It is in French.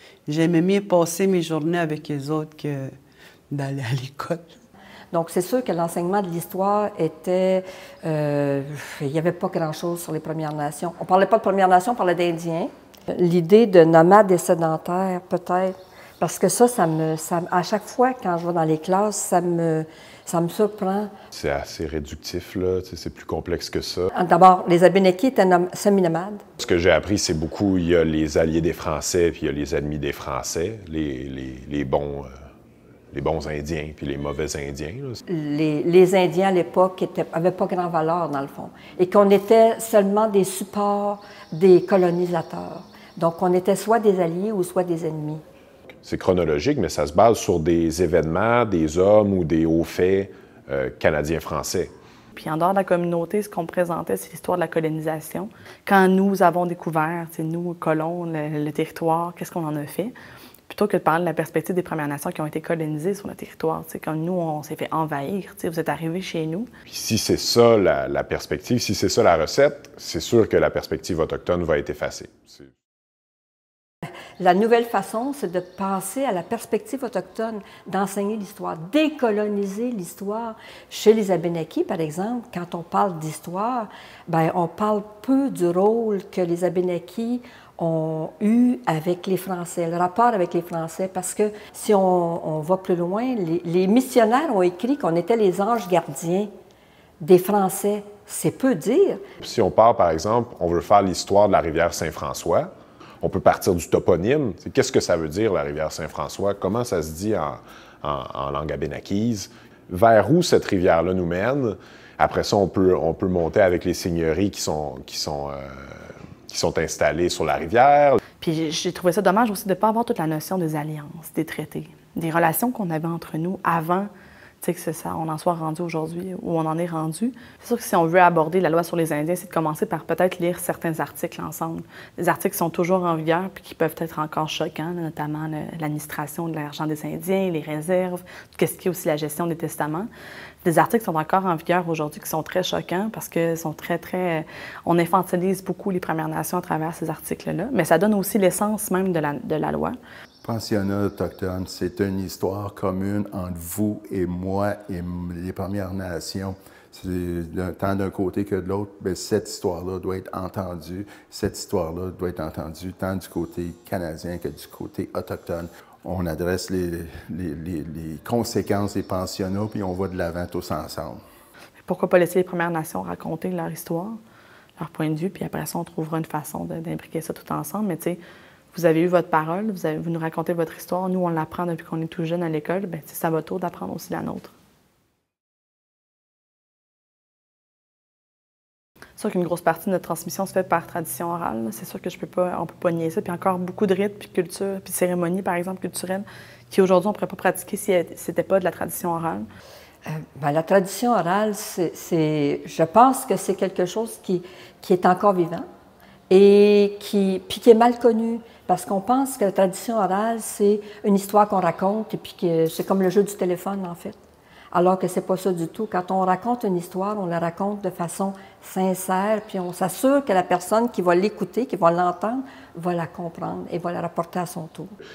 J'aimais mieux passer mes journées avec les autres que d'aller à l'école. Donc, c'est sûr que l'enseignement de l'histoire était... Euh, il n'y avait pas grand-chose sur les Premières Nations. On ne parlait pas de Premières Nations, on parlait d'Indiens. L'idée de nomade et sédentaire, peut-être, parce que ça, ça me, ça, à chaque fois quand je vais dans les classes, ça me, ça me surprend. C'est assez réductif, là. C'est plus complexe que ça. D'abord, les Abénakis étaient semi-nomades. Ce que j'ai appris, c'est beaucoup, il y a les alliés des Français, puis il y a les ennemis des Français, les, les, les bons... Euh, les bons Indiens puis les mauvais Indiens. Les, les, Indiens à l'époque n'avaient pas grand valeur, dans le fond, et qu'on était seulement des supports des colonisateurs. Donc, on était soit des alliés ou soit des ennemis c'est chronologique, mais ça se base sur des événements, des hommes ou des hauts faits euh, canadiens-français. Puis en dehors de la communauté, ce qu'on présentait, c'est l'histoire de la colonisation. Quand nous avons découvert, nous, colons, le, territoire, qu'est-ce qu'on en a fait? Plutôt que de parler de la perspective des Premières Nations qui ont été colonisées sur le territoire. Quand nous, on s'est fait envahir, vous êtes arrivés chez nous. Puis si c'est ça la, la, perspective, si c'est ça la recette, c'est sûr que la perspective autochtone va être effacée. La nouvelle façon, c'est de passer à la perspective autochtone, d'enseigner l'histoire, décoloniser l'histoire. Chez les Abénakis, par exemple, quand on parle d'histoire, ben, on parle peu du rôle que les Abénakis ont eu avec les Français, le rapport avec les Français, parce que si on, va plus loin, les, missionnaires ont écrit qu'on était les anges gardiens des Français. C'est peu dire. Si on part, par exemple, on veut faire l'histoire de la rivière Saint-François, on peut partir du toponyme. Qu'est-ce que ça veut dire, la rivière Saint-François? Comment ça se dit en, langue abénakise? Vers où cette rivière-là nous mène? Après ça, on peut, on peut monter avec les seigneuries qui sont, qui sont, euh, qui sont installées sur la rivière. Puis j'ai trouvé ça dommage aussi de ne pas avoir toute la notion des alliances, des traités, des relations qu'on avait entre nous avant que ça, on en soit rendu aujourd'hui ou on en est rendu. C'est sûr que si on veut aborder la loi sur les Indiens, c'est de commencer par peut-être lire certains articles ensemble. Des articles qui sont toujours en vigueur puis qui peuvent être encore choquants, notamment l'administration de l'argent des Indiens, les réserves, qu'est-ce qui est aussi la gestion des testaments. Des articles sont encore en vigueur aujourd'hui qui sont très choquants parce que sont très, très... On infantilise beaucoup les Premières Nations à travers ces articles-là, mais ça donne aussi l'essence même de la, de la loi pensionnat autochtone, c'est une histoire commune entre vous et moi et les Premières Nations. Tant d'un côté que de l'autre, mais cette histoire-là doit être entendue. Cette histoire-là doit être entendue tant du côté canadien que du côté autochtone. On adresse les, conséquences des pensionnats, puis on va de l'avant tous ensemble. Pourquoi pas laisser les Premières Nations raconter leur histoire, leur point de vue, puis après ça, on trouvera une façon d'imbriquer ça tout ensemble. Mais tu sais, vous avez eu votre parole, vous, nous racontez votre histoire, nous, on l'apprend depuis qu'on est tout jeune à l'école, bien, c'est à votre tour d'apprendre aussi la nôtre. C'est sûr qu'une grosse partie de notre transmission se fait par tradition orale. C'est sûr que je peux pas, on peut pas nier ça. Puis encore beaucoup de rites, puis culture, puis cérémonies, par exemple, culturelles, qui aujourd'hui on pourrait pas pratiquer si c'était pas de la tradition orale. Euh, ben, la tradition orale, c'est, je pense que c'est quelque chose qui est encore vivant et qui, puis qui est mal connu. Parce qu'on pense que la tradition orale, c'est une histoire qu'on raconte et puis que c'est comme le jeu du téléphone, en fait. Alors que c'est pas ça du tout. Quand on raconte une histoire, on la raconte de façon sincère, puis on s'assure que la personne qui va l'écouter, qui va l'entendre, va la comprendre et va la rapporter à son tour.